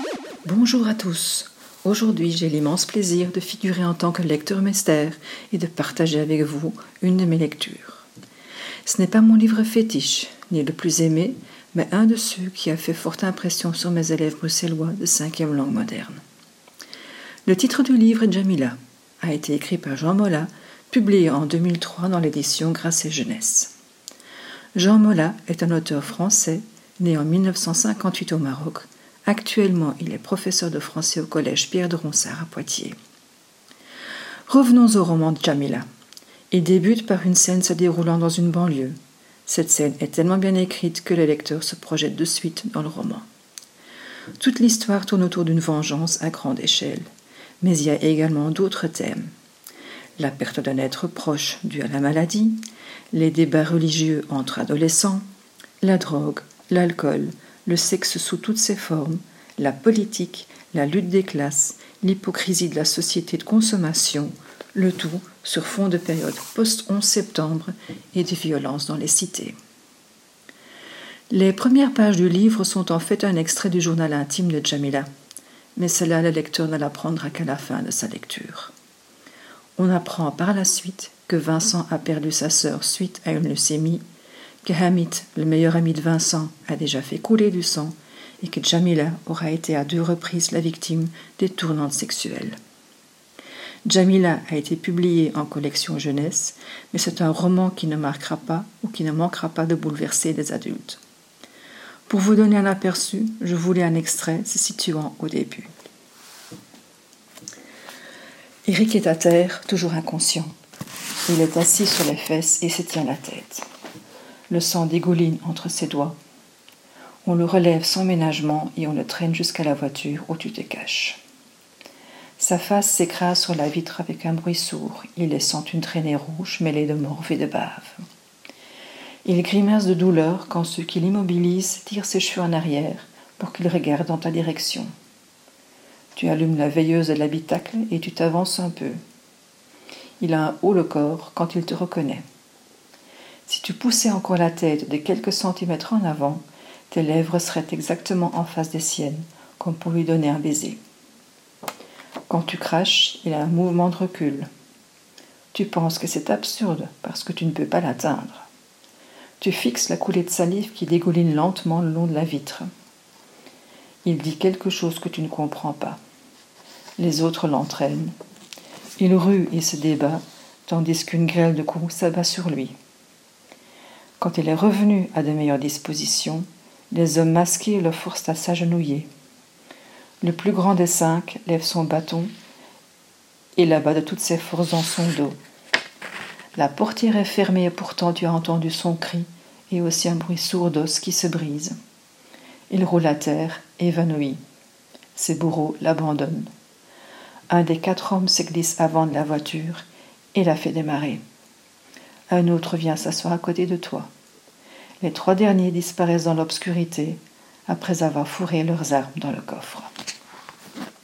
Bonjour à tous. Aujourd'hui, j'ai l'immense plaisir de figurer en tant que lecteur mystère et de partager avec vous une de mes lectures. Ce n'est pas mon livre fétiche, ni le plus aimé, mais un de ceux qui a fait forte impression sur mes élèves bruxellois de cinquième langue moderne. Le titre du livre est Jamila, a été écrit par Jean Mola, publié en 2003 dans l'édition Grâce et Jeunesse. Jean Mola est un auteur français, né en 1958 au Maroc. Actuellement, il est professeur de français au collège Pierre de Ronsard à Poitiers. Revenons au roman de Jamila. Il débute par une scène se déroulant dans une banlieue. Cette scène est tellement bien écrite que le lecteur se projette de suite dans le roman. Toute l'histoire tourne autour d'une vengeance à grande échelle, mais il y a également d'autres thèmes. La perte d'un être proche dû à la maladie, les débats religieux entre adolescents, la drogue, l'alcool, le sexe sous toutes ses formes, la politique, la lutte des classes, l'hypocrisie de la société de consommation, le tout sur fond de période post-11 septembre et des violences dans les cités. Les premières pages du livre sont en fait un extrait du journal intime de Jamila, mais cela le lecteur ne l'apprendra qu'à la fin de sa lecture. On apprend par la suite que Vincent a perdu sa sœur suite à une leucémie, que Hamid, le meilleur ami de Vincent, a déjà fait couler du sang et que Jamila aura été à deux reprises la victime des tournantes sexuelles. Jamila a été publié en collection jeunesse, mais c'est un roman qui ne marquera pas ou qui ne manquera pas de bouleverser des adultes. Pour vous donner un aperçu, je voulais un extrait se situant au début. Eric est à terre, toujours inconscient. Il est assis sur les fesses et se tient la tête. Le sang dégouline entre ses doigts. On le relève sans ménagement et on le traîne jusqu'à la voiture où tu te caches. Sa face s'écrase sur la vitre avec un bruit sourd, il laissant une traînée rouge mêlée de morve et de bave. Il grimace de douleur quand ceux qui l'immobilisent tirent ses cheveux en arrière pour qu'il regarde dans ta direction. Tu allumes la veilleuse de l'habitacle et tu t'avances un peu. Il a un haut le corps quand il te reconnaît. Si tu poussais encore la tête de quelques centimètres en avant, tes lèvres seraient exactement en face des siennes, comme pour lui donner un baiser. Quand tu craches, il a un mouvement de recul. Tu penses que c'est absurde parce que tu ne peux pas l'atteindre. Tu fixes la coulée de salive qui dégouline lentement le long de la vitre. Il dit quelque chose que tu ne comprends pas. Les autres l'entraînent. Il rue et se débat, tandis qu'une grêle de coups s'abat sur lui. Quand il est revenu à de meilleures dispositions, les hommes masqués le forcent à s'agenouiller. Le plus grand des cinq lève son bâton et l'abat de toutes ses forces dans son dos. La portière est fermée et pourtant tu as entendu son cri et aussi un bruit sourd d'os qui se brise. Il roule à terre, évanoui. Ses bourreaux l'abandonnent. Un des quatre hommes se glisse avant de la voiture et la fait démarrer. Un autre vient s'asseoir à côté de toi. Les trois derniers disparaissent dans l'obscurité après avoir fourré leurs armes dans le coffre.